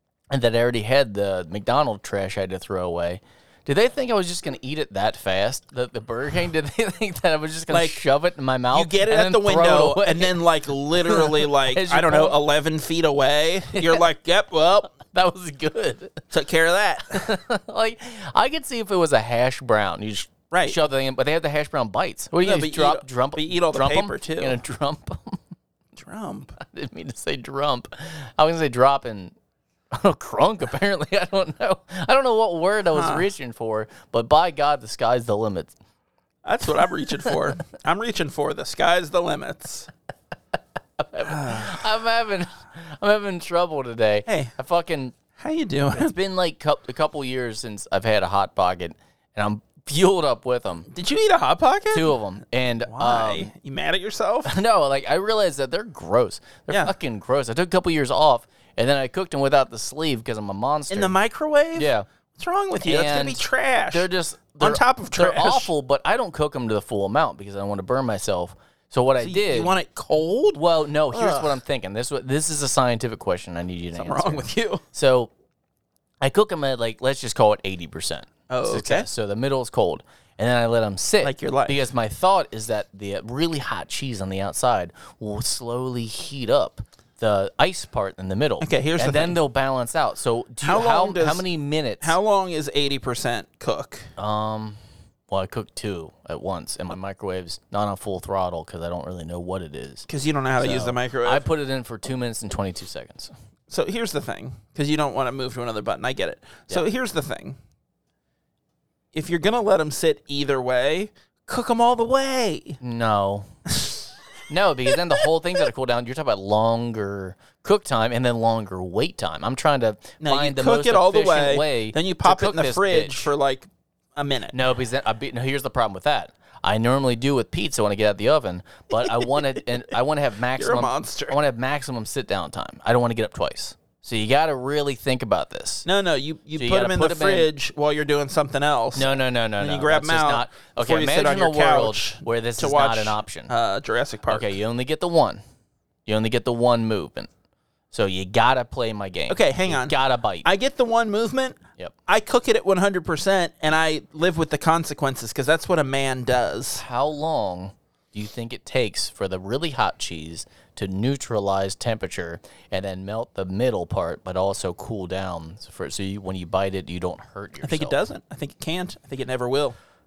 and that I already had the McDonald trash I had to throw away, did they think I was just going to eat it that fast? The, the Burger King? Did they think that I was just going Like, to shove it in my mouth? you get it and at then the throw it window, away? and then like literally, like As I you don't know, pull- eleven feet away, you're like, "Yep, well, that was good. took care of that." like I could see if it was a hash brown, you just Right. shove the thing in, but they have the hash brown bites. What do you No, just but you drop? eat- drump? but you eat all the drump 'em? paper, too. You gonna drump 'em? Trump. didn't mean to say drump. I was gonna say drop and oh, crunk. Apparently, I don't know. I don't know what word I was reaching for, but by God, the sky's the limit. That's what I'm reaching for. I'm reaching for the sky's the limits. I'm having I'm having trouble today. Hey. I fucking How you doing? it's been like cou- a couple years since I've had a hot pocket, and I'm fueled up with them. Did you eat a hot pocket? Two of them, and um, Why? you mad at yourself? No, like I realized that they're gross. They're Yeah. fucking gross. I took a couple years off, and then I cooked them without the sleeve because I'm a monster. In the microwave? yeah, What's wrong with you? That's gonna be And trash. they're just On they're, top of they're trash. awful. But I don't cook them to the full amount because I don't want to burn myself. So what I did, You want it cold? What's well, no. Here's Ugh. what I'm thinking. This wa- this is a scientific question. I need you to answer. wrong with you? So I cook them at like let's just call it eighty percent. Oh, okay. So the middle is cold, and then I let them sit Like your life. because my thought is that the really hot cheese on the outside will slowly heat up the ice part in the middle. Okay, here's and the then thing. they'll balance out. So do How you, how, long does- how many minutes? How long is eighty percent cook? Um, well, I cook two at once, and my microwave's not on full throttle because I don't really know what it is. Um, Because you don't know how to use the microwave. I put it in for two minutes and twenty-two seconds. So here's the thing, because you don't want to move to another button. I get it. So here's the thing. If you're gonna let them sit either way, cook them all the way. No. no, because then the whole thing's got to cool down. You're talking about longer cook time and then longer wait time. I'm trying to Now find you the cook most it all the efficient way, way then you to pop it in cook the this fridge bitch. for like a minute. No, because then I be, no, here's the problem with that. I normally do with pizza when I get out the oven, but I want to and I want to have maximum. monster. I want to have maximum sit down time. I don't want to get up twice. So you got to really think about this. No, no, you you, put you gotta them in put the 'em in. fridge while you're doing something else. No, no, no, no, no. you grab That's 'em just out not- before Okay, you sit on imagine your a world couch where this to is watch not an option. Uh, Jurassic Park. Okay, you only get the one. You only get the one movement. So you gotta play my game. Okay, hang You on. Gotta bite. I get the one movement. yep. I cook it at 100% and I live with the consequences because that's what a man does. How long do you think it takes for the really hot cheese to neutralize temperature and then melt the middle part, but also cool down for so you, when you bite it, you don't hurt yourself? I think it doesn't. I think it can't. I think it never will.